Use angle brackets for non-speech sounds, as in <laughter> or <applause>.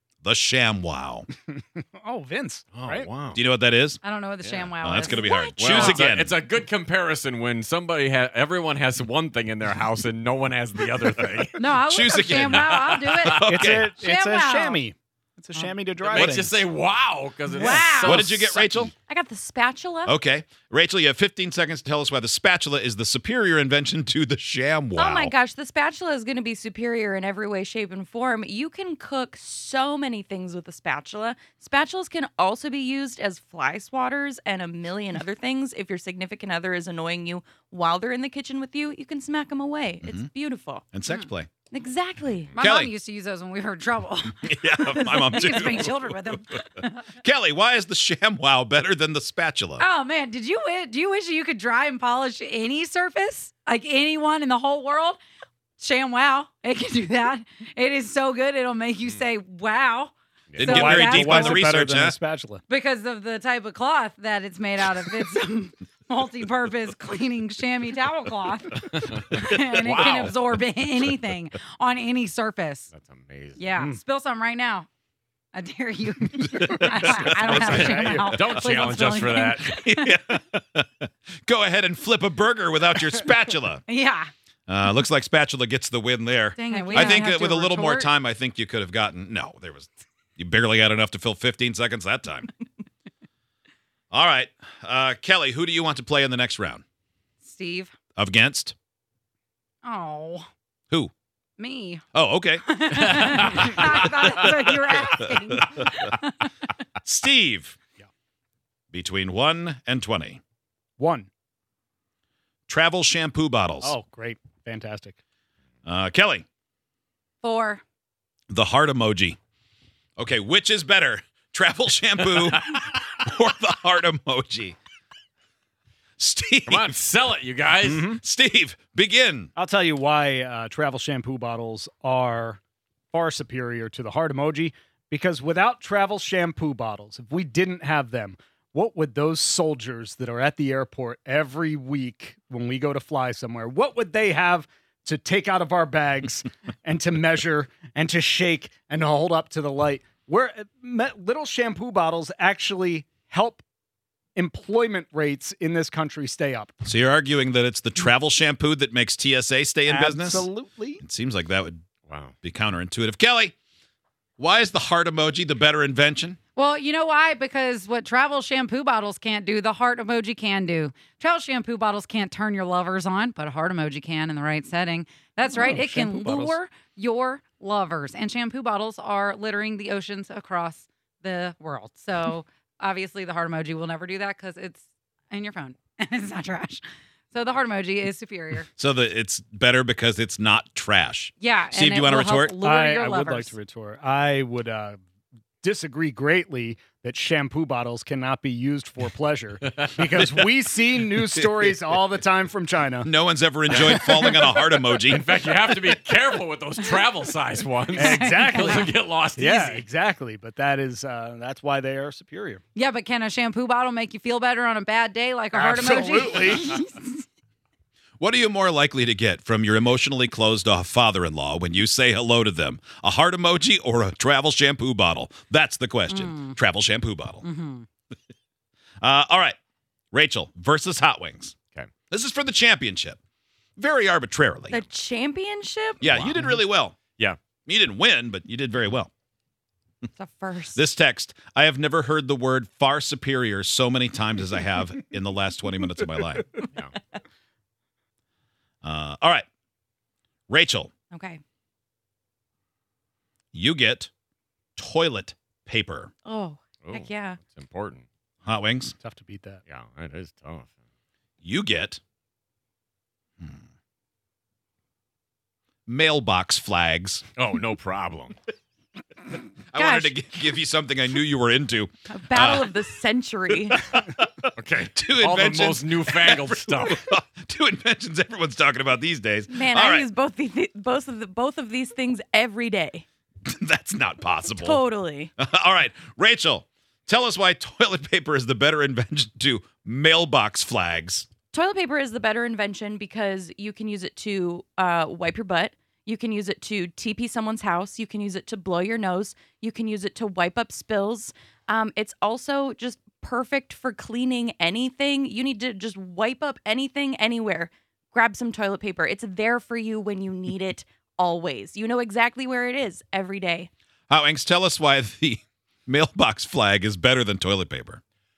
The ShamWow. Oh, Vince. Oh, right? wow. Do you know what that is? I don't know what the sham wow Oh, that's is. going to be hard. What? choose Well, it's a- again. It's a good comparison when somebody ha- everyone has one thing in their house and no one has the other thing. <laughs> No, I'll Choose again. choose <laughs> again. Sham wow. I'll do it. It's Okay. a, it's a ShamWow. chamois. It's a chamois to drive. Let's in. just say wow, because it's Wow. so What did you get, sucky. Rachel? I got the spatula. Okay, Rachel, you have 15 seconds to tell us why the spatula is the superior invention to the sham wow. Oh my gosh, the spatula is going to be superior in every way, shape, and form. You can cook so many things with a spatula. Spatulas can also be used as fly swatters and a million other things. If your significant other is annoying you while they're in the kitchen with you, you can smack them away. It's beautiful. And sex Mm. <laughs> play. Exactly. My Kelly. mom used to use those when we were in trouble. yeah, my mom <laughs> you too. could bring children with them. Kelly, why is the sham wow better than the spatula? Oh man, did you wish, do you wish you could dry and polish any surface? Like anyone in the whole world? Sham wow. It can do that. It is so good it'll make Hmm. you say wow Didn't So get very that's deep why- on the it better research, than huh? a spatula? because of the type of cloth that it's made out of. <laughs> It's a multi-purpose cleaning chamois towel cloth. and it Wow. can absorb anything on any surface. That's amazing. Yeah. Mm. Spill some right now. I <laughs> dare you. I, don't have a sham wow. Don't Please challenge spill us for anything. that. <laughs> Go ahead and flip a burger without your spatula. Yeah. Uh, looks like spatula gets the win there. Dang it. we I don't think have that to with a little more retort. time, I think you could have gotten. No, there was. You barely had enough to fill 15 seconds that <laughs> time. All right, uh, Kelly, who do you want to play in the next round? Steve. Against Oh, who? <laughs> me. <laughs> Oh, okay. I thought that's what you were asking. Steve. Between one and 20. One. Travel shampoo bottles. Oh, great. Fantastic. Uh, Kelly. Four. The heart emoji. Okay, which is better, travel shampoo or the heart emoji? Steve, Come on, sell it, you guys. Steve, begin. I'll tell you why uh, travel shampoo bottles are far superior to the heart emoji. Because without travel shampoo bottles, if we didn't have them, what would those soldiers that are at the airport every week when we go to fly somewhere, what would they have to take out of <laughs> our bags and to measure and to shake and to hold up to the light? Where me- little shampoo bottles actually help employment rates in this country stay up. So you're arguing that it's the travel shampoo that makes TSA stay in business? Absolutely. It seems like that would Wow. be counterintuitive. Kelly, why is the heart emoji the better invention? Well, you know why? Because what travel shampoo bottles can't do, the heart emoji can do. Travel shampoo bottles can't turn your lovers on, but a heart emoji can in the right setting. That's right. Oh, it can lure shampoo bottles. your lovers. And shampoo bottles are littering the oceans across the world. <laughs> So obviously, the heart emoji will never do that because it's in your phone <laughs> and it's not trash. So the heart emoji is superior. So that it's better because it's not trash. Yeah. Steve, and do it you wanna will help retort? Lure I, your I lovers. would like to retort. I would uh, disagree greatly that shampoo bottles cannot be used <laughs> for pleasure because we see news stories all the time from China. No one's ever enjoyed falling on a heart In emoji. fact, you have to be careful with those travel size <laughs> ones. Exactly. Those will get lost Yeah, easy. exactly. But that is uh, that's why they are superior. Yeah, but can a shampoo bottle make you feel better on a bad day like a <laughs> heart <laughs> emoji? What are you more likely to get from your emotionally closed off father in law when you say hello to them? A heart emoji or a travel shampoo bottle? That's the question. Travel shampoo bottle. Mhm. Uh, all right. Rachel versus Hot Wings. Okay. This is for the championship. Very arbitrarily. The championship? yeah, you did really well. Yeah. You didn't win, but you did very well. It's a first. This text, I have never heard the word far superior so many times as I have in the last 20 minutes of my life. Yeah. Uh, all right. Rachel, okay. you get toilet paper. Oh, Ooh, Heck yeah. It's important. Hot wings. Tough to beat that. Yeah, it is tough. You get hmm, mailbox flags. Oh, no <laughs> problem. I wanted to gi- give you something I knew you were into. a battle of <laughs> the century. Okay. Two All the inventions. most <laughs> newfangled stuff. <laughs> Two inventions everyone's talking about these days. <laughs> Man, All I right. use both the, both of the both of these things every day. That's not possible. Totally. <laughs> All right, Rachel, tell us why toilet <laughs> paper is the better invention to mailbox flags. toilet paper is the better invention because you can use it to uh, wipe your butt. You can use it to TP someone's house. You can use it to blow your nose. You can use it to wipe up spills. Um, it's also just perfect for cleaning anything. You need to just wipe up anything anywhere. Grab some toilet paper. It's there for you when you need it always. You know exactly where it is every day. Hotwings, tell us why the <laughs> mailbox flag is better than toilet paper.